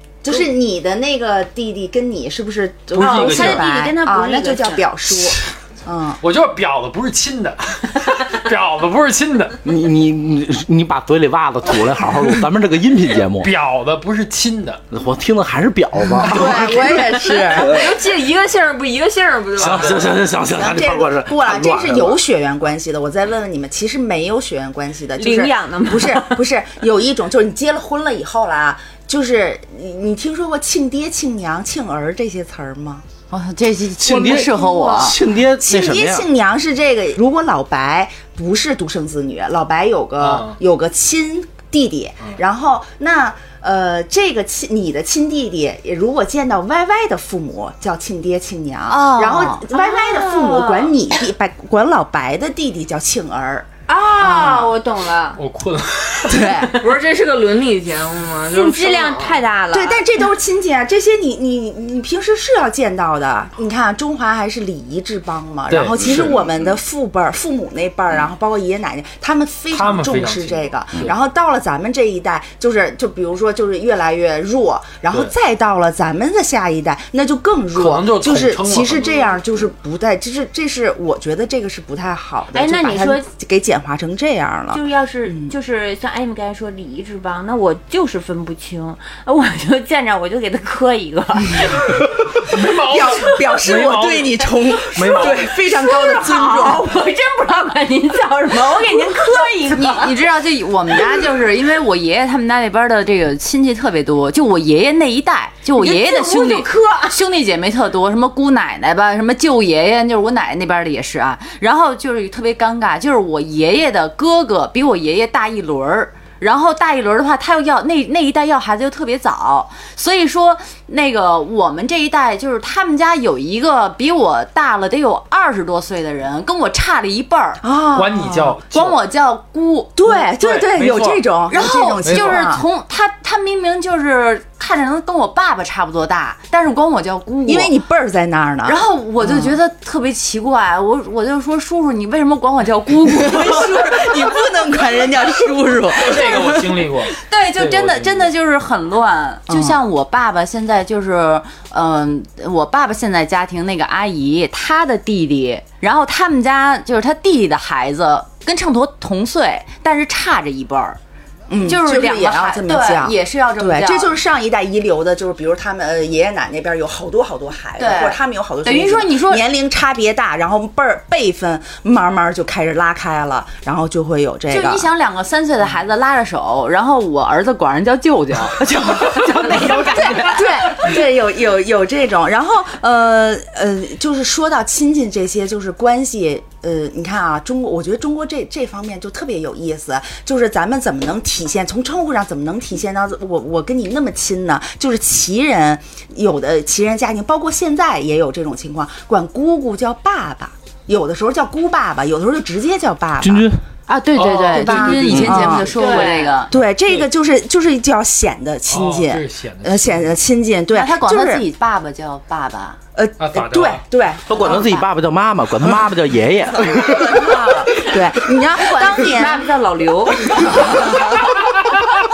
就是你的那个弟弟跟你是不是不是一个姓他儿的弟弟跟他不啊是，一那个就叫姓表 叔。嗯，我就是婊子，不是亲的， 婊子不是亲的，你你你你把嘴里袜子吐来，好好录。咱们这个音频节目，婊子不是亲的。 我听的还是婊子。对我也是。就记一个姓儿不一个姓儿不就完 行行行了？行行行，咱这这八卦是个不了，太这乱啊是了有血缘关系的。我再问问你们，其实没有血缘关系的，就是领养的吗不是不是，有一种就是你结了婚了以后啦，就是你你听说过亲爹、亲娘、亲儿这些词儿吗？哇，这这这亲爹不适合我。亲爹那亲什么爹呀？亲娘是这个。如果老白不是独生子女，老白有个、啊有个亲弟弟，啊然后那呃，这个亲你的亲弟弟也如果见到 Y Y 的父母叫亲爹亲娘，哦然后 Y Y 的父母管你弟白管老白的弟弟叫庆儿。啊，我懂了，我困了，对，不是，这是个伦理节目吗？就信是息量太大了。对，但这都是亲戚啊， 这些你你你平时是要见到的。你看啊，中华还是礼仪之邦嘛。对然后其实是我们的父辈儿、父母那辈儿，然后包括爷爷奶奶，他们非他常们非重常视清楚这个。然后到了咱们这一代，就是就比如说就是越来越弱，然后对再到了咱们的下一代，那就更可弱。能就就是统称了其实这样就是不太，这是这是我觉得这个是不太好的。哎就那把你它说给简化成这样了就，是要是就是像艾米刚才说礼仪之邦，那我就是分不清，我就见着我就给他磕一个，哦没毛病表。表示没毛我病对你崇没毛病对非常高的尊重。好，我真不知道管您叫什么，我给您磕 一你个。你知道，就我们家就是因为我爷爷他们家那边的这个亲戚特别多，就我爷爷那一代，就我爷爷的兄你弟就进屋就磕兄弟姐妹特多，什么姑奶奶吧，什么舅爷爷，就是我奶奶那边的也是啊。然后就是特别尴尬，就是我爷爷的哥哥比我爷爷大一轮儿。然后大一轮儿的话，他又要那那一代要孩子又特别早，所以说那个我们这一代就是他们家有一个比我大了得有二十多岁的人，跟我差了一辈儿，啊，管你叫，管我叫姑，对对对对，没有错这种，然有这后种情就况啊是从他，他明明就是看着能跟我爸爸差不多大，但是管我叫姑姑，因为你辈儿在那儿呢， 然后我就觉得特别奇怪，我我就说叔叔，你为什么管我叫姑 姑？叔，你不能管人家叔叔。这个我经历过，对，就真的对我真的就是很乱，嗯就像我爸爸现在就是，嗯、我爸爸现在家庭那个阿姨，她的弟弟，然后他们家就是他弟弟的孩子，跟秤砣同岁，但是差着一辈儿，嗯，就是两也个要孩这子，么对，讲，也是要这么对叫，，这就是上一代遗留的，就是比如他们呃爷爷奶奶那边有好多好多孩子，对或者他们有好多等于兄弟姐妹说你说年龄差别大，然后辈儿辈分慢慢就开始拉开了，然后就会有这就是个你。想两个三岁的孩子拉着手，然后我儿子管人叫 舅舅，就就那种感觉。对对，有有有这种，然后呃呃，就是说到亲戚这些，就是关系，呃，你看啊，中国，我觉得中国这这方面就特别有意思，就是咱们怎么能体现从称呼上怎么能体现到我我跟你那么亲呢？就是旗人，有的旗人家庭，包括现在也有这种情况，管姑姑叫爸爸。有的时候叫姑爸爸，有的时候就直接叫爸爸。君君，啊，对对哦对，吧君君以前节目就说过这个。哦对，这个就是就是就要显得亲哦近，这是显得呃显得亲近。对，那他管就他是自己爸爸叫爸爸，呃啊咋着对了对，他管他自己爸爸叫妈妈，管他妈妈叫爷 爷。 对，你知道当年爸爸叫老刘，